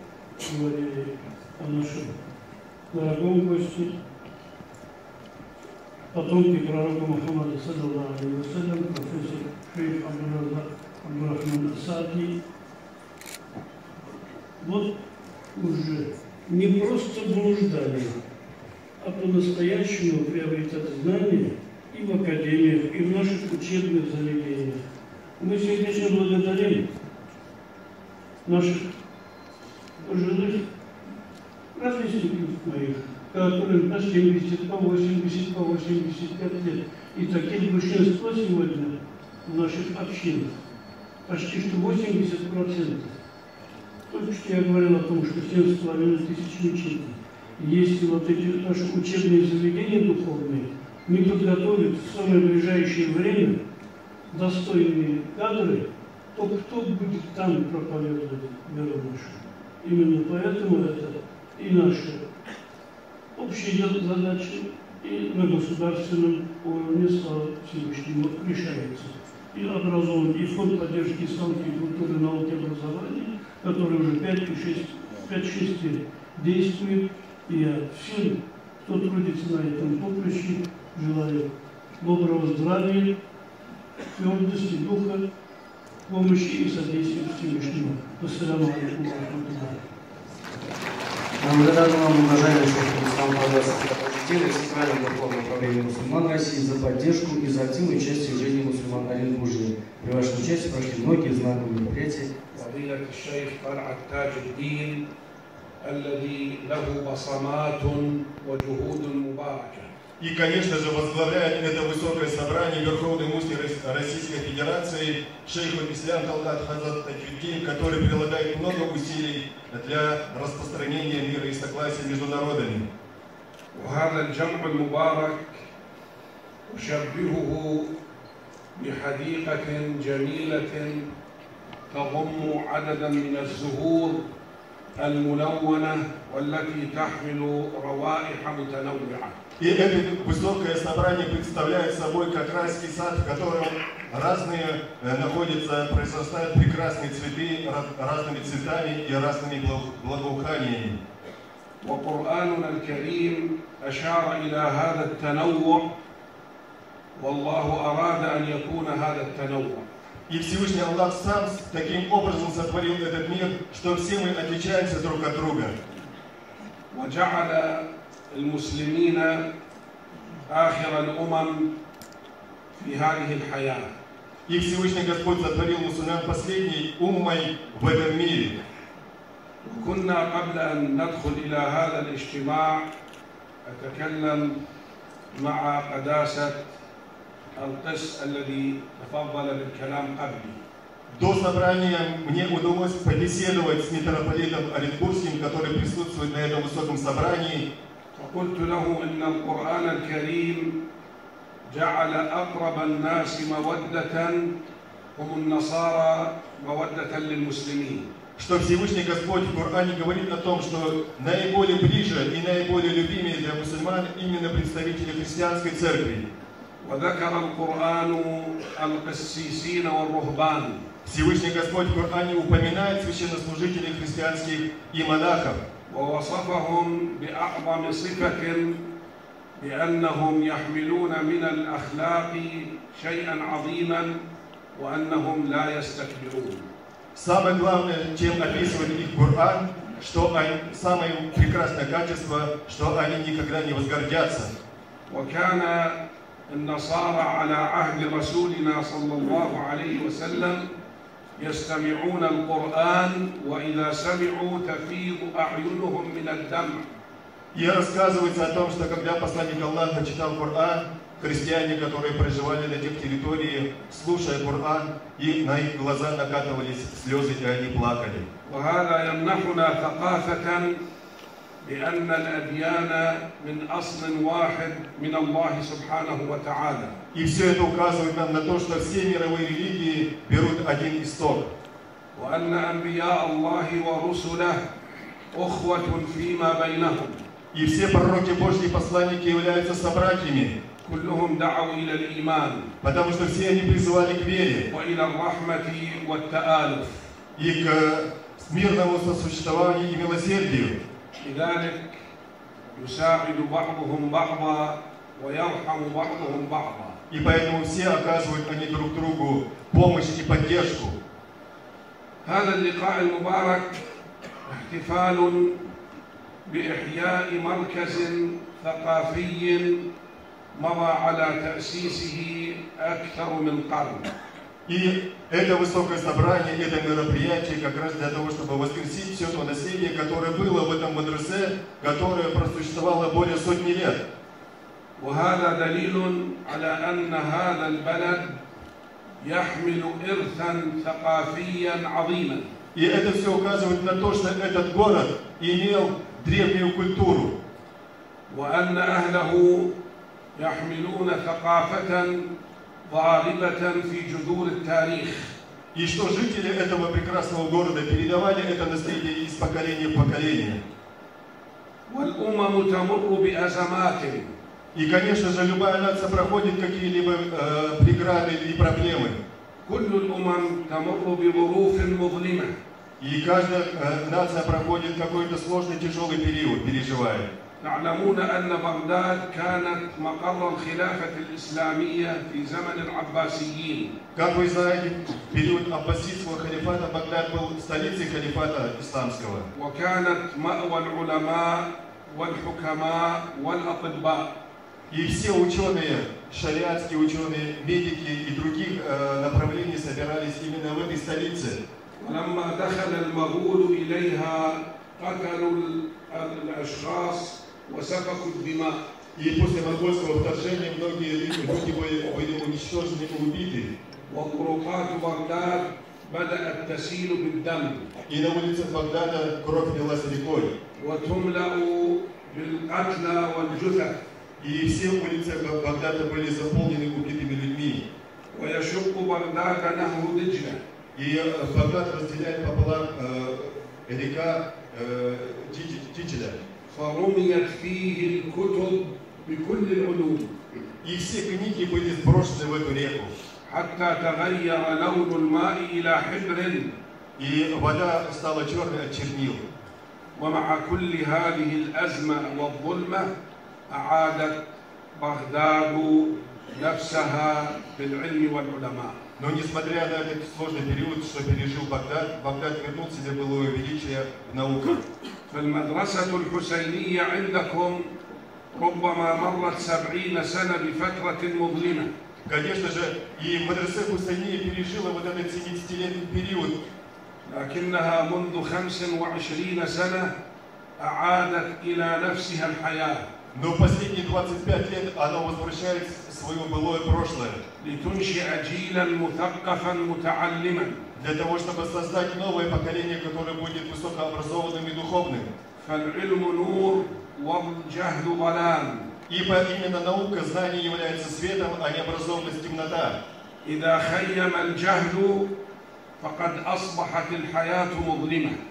говорили о нашем дорогом госте, потомке пророка Мухаммада, саллаллаху алейхи вассалям, профессор Шейх Абдурахман Асади. Вот уже не просто блуждали, а по-настоящему приобретать знания и в академиях, и в наших учебных заведениях. Мы сердечно благодарим наших пожилых ровесников моих, которым по 70, по 80, по 85 лет. И таких большинство сегодня в наших общинах. Почти что 80 процентов. Только что я говорил о том, что 7,5 тысяч учителей. Если вот эти наши учебные заведения духовные не подготовят в самое ближайшее время достойные кадры, то кто будет там проповедовать веру нашу? Именно поэтому это и наши общие задачи, и на государственном уровне, слава Всевышнему, решается. И образован и фонд поддержки исламской культуры, науки и образования, который уже 5-6 лет действует. И я всем, кто трудится на этом поприще, желаю доброго здравия, твердости духа, помощи и содействия Всевышнего. Ассаламу алейкум Мы благодарны вам, уважаемый Ислам Павлас, Директор Центрального духовного управления мусульман России за поддержку и за активное участие в жизни мусульман Оренбуржья. При вашем участии прошли многие знаковые мероприятия. الذي له بصمات وجهود مباركة. И, конечно же, возглавляет это высокое собрание Верховной Муфти Российской Федерации шейх Ислам Талгат Хазат Таджиддин, который прилагает много усилий для распространения мира и согласия между народами. وهذا الجمع المبارك أشبهه بحديقة جميلة تضم عددا من الزهور الملونة والتي تحمل روائح متنوعة. И это высокое собрание представляет собой как раз сад, в котором разные находятся, произрастают прекрасные цветы разными цветами и разными благоуханиями. وقرآننا الكريم التنوع التنوع И Всевышний Аллах сам таким образом сотворил этот мир, что все мы отличаемся друг от друга. وجعل المسلمين آخر الأمم في هذه الحياة. И Всевышний Господь сотворил мусульман последней умой в этом мире. وكنا قبل أن ندخل إلى هذا الاجتماع أتكلم مع قداسة القس الذي تفضل До собрания мне удалось побеседовать с митрополитом Оренбургским, который присутствует на этом высоком собрании. что Всевышний Господь в Коране говорит о том, что наиболее ближе и наиболее любимые для мусульман именно представители христианской церкви. وذكر القرآن القسيسين والرهبان Всевышний Господь в Коране упоминает священнослужителей христианских и монахов. ووصفهم بأعظم صفة بأنهم يحملون من الأخلاق شيئا عظيما وأنهم لا يستكبرون. Самое главное, чем описывает их Коран, что они, самое прекрасное качество, что они никогда не возгордятся. وكان النصارى على عهد رسولنا صلى الله عليه وسلم يستمعون القرآن وإذا سمعوا تفيض أعينهم من الدمع И рассказывается о том, что когда посланник Аллаха читал Коран, христиане, которые проживали на тех территориях, слушая Коран, и на их глаза накатывались слезы, и они плакали. لأن الأديان من أصل واحد من الله سبحانه وتعالى. И все это указывает нам на то, что все мировые религии берут один исток. وأن أنبياء الله ورسله أخوة فيما بينهم. И все пророки Божьи посланники являются собратьями. كلهم دعوا إلى الإيمان. Потому что все они призывали к вере. وإلى الرحمة والتآلف. И к мирному сосуществованию и милосердию. لذلك يساعد بعضهم بعضا ويرحم بعضهم بعضا И поэтому все оказывают они друг другу помощь и поддержку. هذا اللقاء المبارك احتفال بإحياء مركز ثقافي مضى على تأسيسه أكثر من قرن. И это высокое собрание, это мероприятие как раз для того, чтобы воскресить все то население, которое было в этом мадресе, которое просуществовало более сотни лет. وهذا دليل على أن هذا البلد يحمل إرثا ثقافيا عظيما. И это все указывает на то, что этот город имел древнюю культуру. وأن أهله يحملون ثقافة и что жители этого прекрасного города передавали это наследие из поколения в поколение. И, конечно же, любая нация проходит какие-либо э, преграды и проблемы. И каждая э, нация проходит какой-то сложный, тяжелый период, переживает. تعلمون أن بغداد كانت مقر الخلافة الإسلامية في زمن العباسيين. Как вы знаете, в период аббасидского халифата Багдад был столицей халифата исламского. وكانت مأوى العلماء والحكماء والأطباء. И все ученые, шариатские ученые, медики и других э, направлений собирались именно в этой столице. ولما دخل المغول إليها قتلوا الأشخاص И после монгольского вторжения многие люди были, были уничтожены и убиты. بدأت تسيل بالدم. إلى улице Багдада кровь лилась рекой. وتملأ بالقتلى والجثث. И все улицы Багдада были заполнены убитыми людьми. ويشق بغداد نهر دجلة. И э, Багдад разделяет пополам э, река э, Диджля. فرميت فيه الكتب بكل العلوم И все книги были сброшены в эту реку. حتى تغير لون الماء إلى حمر И вода стала черной от чернил. ومع كل هذه الأزمة والظلمة أعادت بغداد نفسها بالعلم والعلماء. Но несмотря на этот сложный период, что пережил Багдад, Багдад вернул себе былое величие в науках. فالمدرسة الحسينية عندكم ربما مرت سبعين سنة بفترة مظلمة Конечно же, и Мадресе Хусайния пережила вот этот 70-летний период. لكنها منذ 25 سنة أعادت إلى نفسها الحياة. Но последние 25 лет она возвращает свое былое прошлое. لتنشئ جيلا مثقفا متعلما. для того, чтобы создать новое поколение, которое будет высокообразованным и духовным. Ибо именно наука знание является светом, а необразованность темнота.